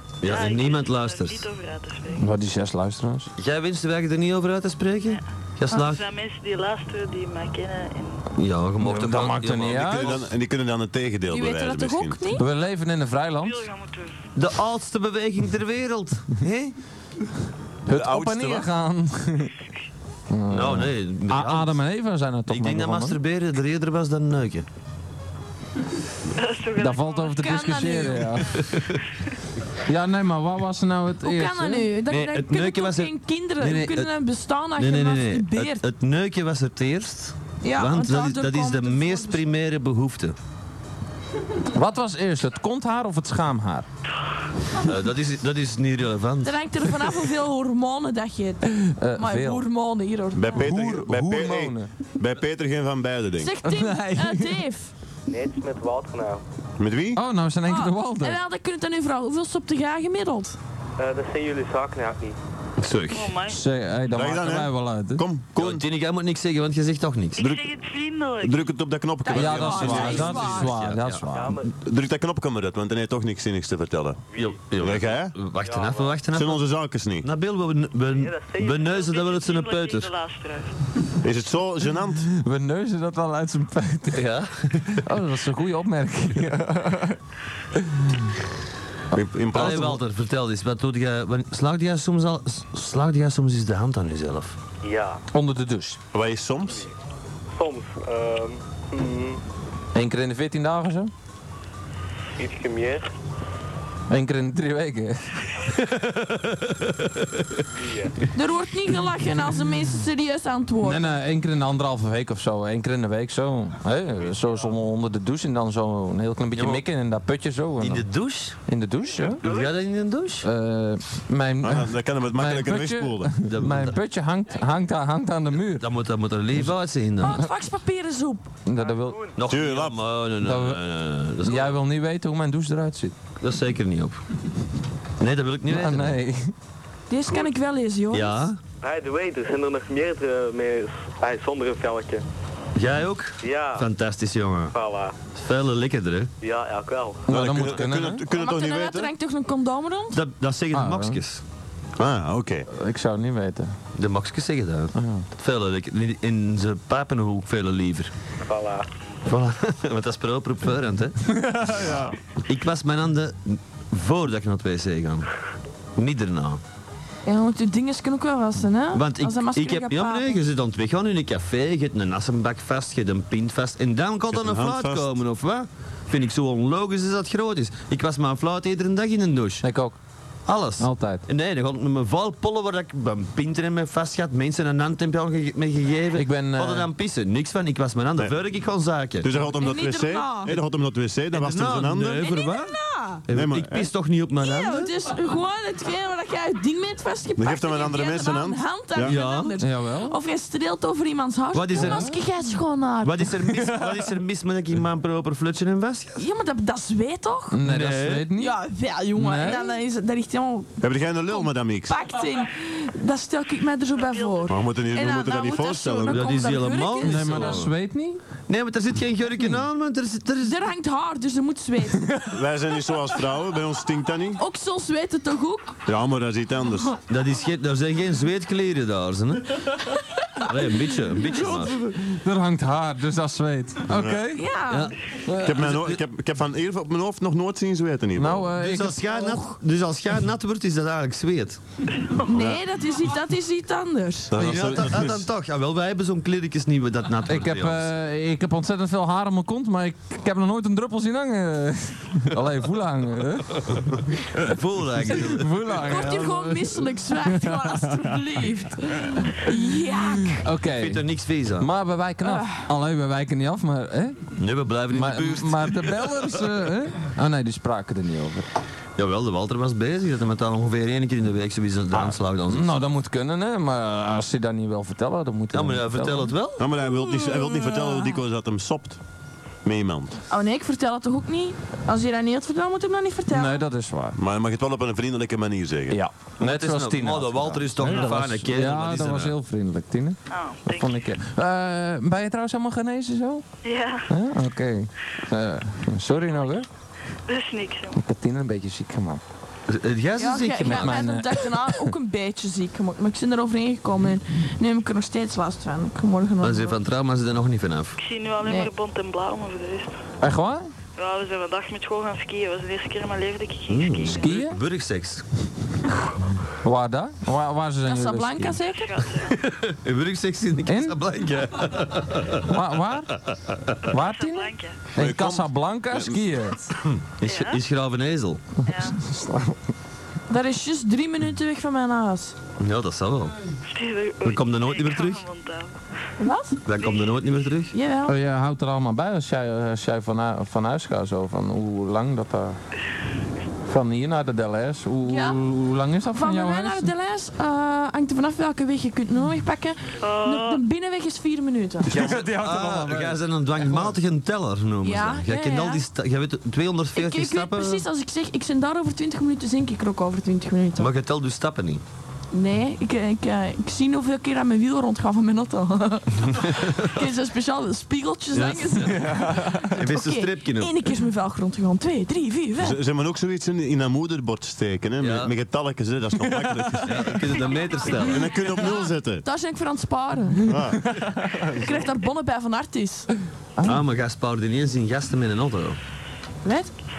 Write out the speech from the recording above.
Ja, en Ah, ik niemand durf er luistert. niet over dus uit te spreken. Wat die zes luisteraars. Jij wenst de weg er niet over uit te spreken? Jij Er slaagt... zijn mensen die luisteren, die mij kennen en Ja, je mag Ja, toch dat wel- maakt er ja, niet maar- uit. En dan- en die kunnen dan het tegendeel Die weten bewijzen dat toch dus misschien. ook niet? We leven in een veel vrijland. gaan moeten De oudste beweging ter wereld. Hé? Het op oudste, en neer wat? gaan. Nou, nee. A- briljant. Adam en Eva zijn er toch Ik denk mee dat begonnen. masturberen er eerder was dan neuken. doen. Daar valt over te Kan dat discussiëren, ja. Ja, nee, maar wat was nou het Hoe eerste? kan dat nu? Dat, Nee, dat het kunnen neuken toch was er- geen kinderen Nee, nee, kunnen het- een bestaan als Nee, nee, je nee. nee. masturbeert. Het, het neuken was het eerst. ja, want dat is, daardoor dat is komt de het meest voor- primaire behoefte. Wat was eerst, het konthaar of het schaamhaar? Eh, dat, is, dat is niet relevant. Dat hangt er vanaf hoeveel hormonen dat je hebt. Eh, Maar veel. hormonen hier hoor. Bij Peter, Hoer- bij, Pe- hoermonen. hey, bij Peter geen van beide, denk ik. Zeg Tim, Nee. eh, Dave. Niets met Wouter nou. Met wie? Oh, nou zijn één keer de Ah, en Walden. wel, dat kun je dan nu vragen. Hoeveel stopte jij gemiddeld? Eh, dat zijn jullie zaken nou niet. Zeg. Oh my. Zeg, hey, dat Zeg maken dan, hè. wij wel uit, hè? Kom, Koen, Koen. Tine, jij moet niks zeggen, want je zegt toch niks. Ik zeg het vriendelijk. Druk het op dat knopje. Ja, dat is Ja, waar, dat is waar, dat is Ja, waar. maar Druk dat knopje maar uit, want hij heeft toch niks zinnigs te vertellen. Jo, jo. Leg hè? Wacht even, wacht Zijn even. onze zakens niet. Nabil, we, ja, we, dat zijn we jullie neuzen wel dat we het zijn beetje vriendelijk peuter. tegen de luisteraar. Is het zo gênant? We neuzen dat wel uit zijn pijt. Ja? Oh, dat is een goede opmerking. In, in plaats Allee, van... Walter, vertel eens. Wat doet jij, wan- slaagt jij soms al, s- slaagt jij soms eens de hand aan jezelf? ja, Onder de douche. Wat is soms? soms. ehm mm, Eén keer in de 14 dagen zo? ietsje meer. Eén keer in de drie weken. Er wordt niet gelachen als de mensen serieus Nee, antwoorden. nee, één keer in de anderhalve week of zo. Eén keer in de week zo. Hé, zo zonder onder de douche en dan zo een heel klein beetje Ja, maar- mikken en dat putje zo. En In de dan- douche? in de douche, ja. Doe jij dat in de douche? Eh, mijn, Ah, dan kan hem het makkelijker putje- wegspoelen. Nou, Dat, mijn dat, putje hangt, hangt, aan- hangt aan de muur. dat moet, dat moet er lief uitzien Oh, Ah. dan. het vakpapier is op. Dat, dat wil, Nog Tuurlijk. niet, maar nee, nee, Dat we- nee, nee, nee. Dat, is, jij wil niet weten hoe mijn douche eruit ziet. dat is zeker niet op. Nee, dat wil ik niet Nou, Ah, weten. nee. Deze kan ik wel eens, joh. Ja? By the way, er zijn er nog meerdere mee, ah, zonder een velletje. Jij ook? Ja, Fantastisch, jongen. voilà. Veel lekkerder, hè? Ja, elk wel. Nou, dat kun- moet kun- kunnen. kun- kun je Maar toch ten niet eruit weten? nou hangt toch een condoom rond? Dat, dat zeggen Ah, de ja. maxjes. Ah, oké. hè? Ik zou het niet weten. De maxjes zeggen dat. Ah, Veel lekkerder. In zijn papenhoek veel liever. Voilà. Voilà, want dat is per oproep voorhand, hè? Ik was mijn handen voordat ik naar het wc ging. Niet erna. Ja, want je dingen kunnen ook wel wassen, hè? Want ik, Als dat masker ik heb... gaat Ja, nee, papen. je zit aan het weggaan in een café, je hebt een assenbak vast, je hebt een pint vast. En dan kan Je dan hebt een een hand fluit vast. komen, of wat? Vind ik zo onlogisch als dat groot is. Ik was mijn fluit iedere dag in een douche. Ik ook. Alles. Altijd. En Nee, dan had ik mijn valpollen waar ik mijn pinten en mijn vast had, mensen een handtempje al ge- mee gegeven. Ik ben, eh, Hadden dan pissen. Niks van, ik was mijn handen Nee. voordat ik kon zaken. Dus hij had hem En dat niet wc. erna. Nee, hij had hem dat wc, dan was hij zijn handen. Nee, voor wat? Nee, maar- Eh, ik pis toch niet op mijn Ja, handen? het is gewoon hetgeen waar jij het ding mee hebt vastgepakt. Dan geeft hem en aan je andere geeft mensen hem een aan hand. hand aan Ja. Ja. iemand anders. Jawel. Of jij streelt over iemands haar. Wat is er- Als jij schoon haar. Wat is er mis, wat is er mis met dat ik in mijn proper flutje en vast? Ja, maar dat, dat zweet toch? Mm. Nee, dat weet niet. Ja, ja, jongen. Nee. En dan, dan is het, dat ligt helemaal Heb jij een lul, madame X? pakt in. Dat stel ik mij er zo bij voor. Maar we moeten, niet, En we dan- moeten dan dat niet moet dat zo, voorstellen. dan Dat komt is dat helemaal gurkje. niet Nee, maar zo. dat zweet niet. Nee, maar daar zit geen gurken aan, want er zit... Er is... Er hangt haar, dus er moet zweten. Wij zijn niet zoals vrouwen, bij ons stinkt dat niet. Oksels weten toch ook? Ja, maar dat is iets anders. Dat is geen, daar zijn geen zweetklieren daar, ze, hè? Allee, een beetje, een beetje maar. Er hangt haar, dus dat zweet. Oké. Ja. Ja. Ik heb, mijn, ho- ik heb, ik heb van hier op mijn hoofd nog nooit zien zweten hier. Nou, eh, ik Dus als, jij nat, dus als jij nat wordt, is dat eigenlijk zweet. Nee, dat is, iets, dat is iets anders. Dat Ja, was- dat, dat dan toch. Ja, wel, wij hebben zo'n kleertjes niet waar dat nat wordt. Ik heb, bij ons. eh, ik heb ontzettend veel haar op mijn kont, maar ik, ik heb nog nooit een druppel zien hangen. Alleen voelen hangen. hè? Voel eigenlijk. Voelen Ik word hangen. hier gewoon misselijk, zwijg gewoon alsjeblieft. Jaak. Oké. Ik vind er niks vies aan. Maar we wijken af. Alleen we wijken niet af, maar. Hè? Nee, we blijven in Maar, de buurt. Oh, maar de bellers. eh, hè? Ah nee, die spraken er niet over. Jawel, de Walter was bezig. Dat hij met dan ongeveer één keer in de week sowieso de aanslag dan Nou, dat moet kunnen, hè? Maar als ze dat niet wil vertellen, dan moet hij Ja, maar dat ja, niet vertel het wel. Ja, maar hij wil niet, hij wil niet vertellen hoe dikwijls dat hem sopt. met iemand. Oh nee, ik vertel het toch ook niet? Als je dat niet had verteld, moet je hem dat niet vertellen. Nee, dat is waar. Maar je mag het wel op een vriendelijke manier zeggen. Ja. Net is zoals een- Tine. oh, dat Walter is toch Nee, een dat fijne was- kerel, maar Ja, die dat zijn, was eh, heel vriendelijk, Tine. Oh, Dat denk vond ik. ik. eh, ben je trouwens helemaal genezen zo? Ja, Huh? Oké. Eh, sorry nog, hè? dus niks, jongen. Ik heb Tine een beetje ziek gemaakt. Eh, Jij is Ja, een ziek ik ik gemaakt. heb Mijn, eh, mij de dag daarna ook een beetje ziek gemaakt, maar ik ben eroverheen gekomen en nu heb ik er nog steeds last van. Ik ga morgen nog... Maar ze van trauma zit er nog niet vanaf. Ik zie nu alleen Nee. maar bont en blauw, maar voor de rest... Echt waar? Ja, we zijn vandaag met school gaan skiën. Dat was de eerste keer in mijn leven dat ik ging skiën. Skiën? Burgseks. Waar daar? Waar, waar ze zijn jullie dus? Casablanca skiën? zeker? Burgseks in de Casablanca. Waar? Waar, waar Tine? Casablanca. In Casablanca skiën. Is, Ja. is Gravenezel. Ja, Dat is juist drie minuten weg van mijn huis. Ja, dat zal wel. Dan komt er nooit meer terug. eh, Wat? Dan komt er nooit niet meer terug. Jawel. Oh, je houdt er allemaal bij als jij, als jij van, hu- van huis gaat, zo, van hoe lang dat daar... Van hier naar de DLS, hoe, Ja. hoe lang is dat van, Van bij jouw mij huis? naar de lijst eh, hangt er vanaf welke weg je kunt een omweg pakken. De, de binnenweg is vier minuten. Nou, eh, Ah, jij bent een dwangmatige teller, noemen Ja, ze. Jij ja, kent al ja. die sta- jij weet Ik, 240 ik weet stappen, precies, als ik zeg, ik ben daar over 20 minuten, zink ik er ook over 20 minuten. maar je telt je stappen niet. Nee, ik, ik, eh, ik zie hoeveel keer aan mijn wiel rondgaan van mijn auto. Kun je zo speciaal spiegeltjes hangen? Je wist een Oké, stripje op. Eén keer is mijn velg rondgegaan. Twee, drie, vier, vijf. Ze, ze moeten ook zoiets in, in een moederbord steken, hè? Ja. Met, met getalletjes, hè? dat is nog makkelijk. Je kunt het een meter En stellen. dan kun je op nul zetten. Daar ben ik voor aan het sparen. ik krijg daar bonnen bij van Artis. Ah, maar jij spaart ineens in gasten met een auto. Weet?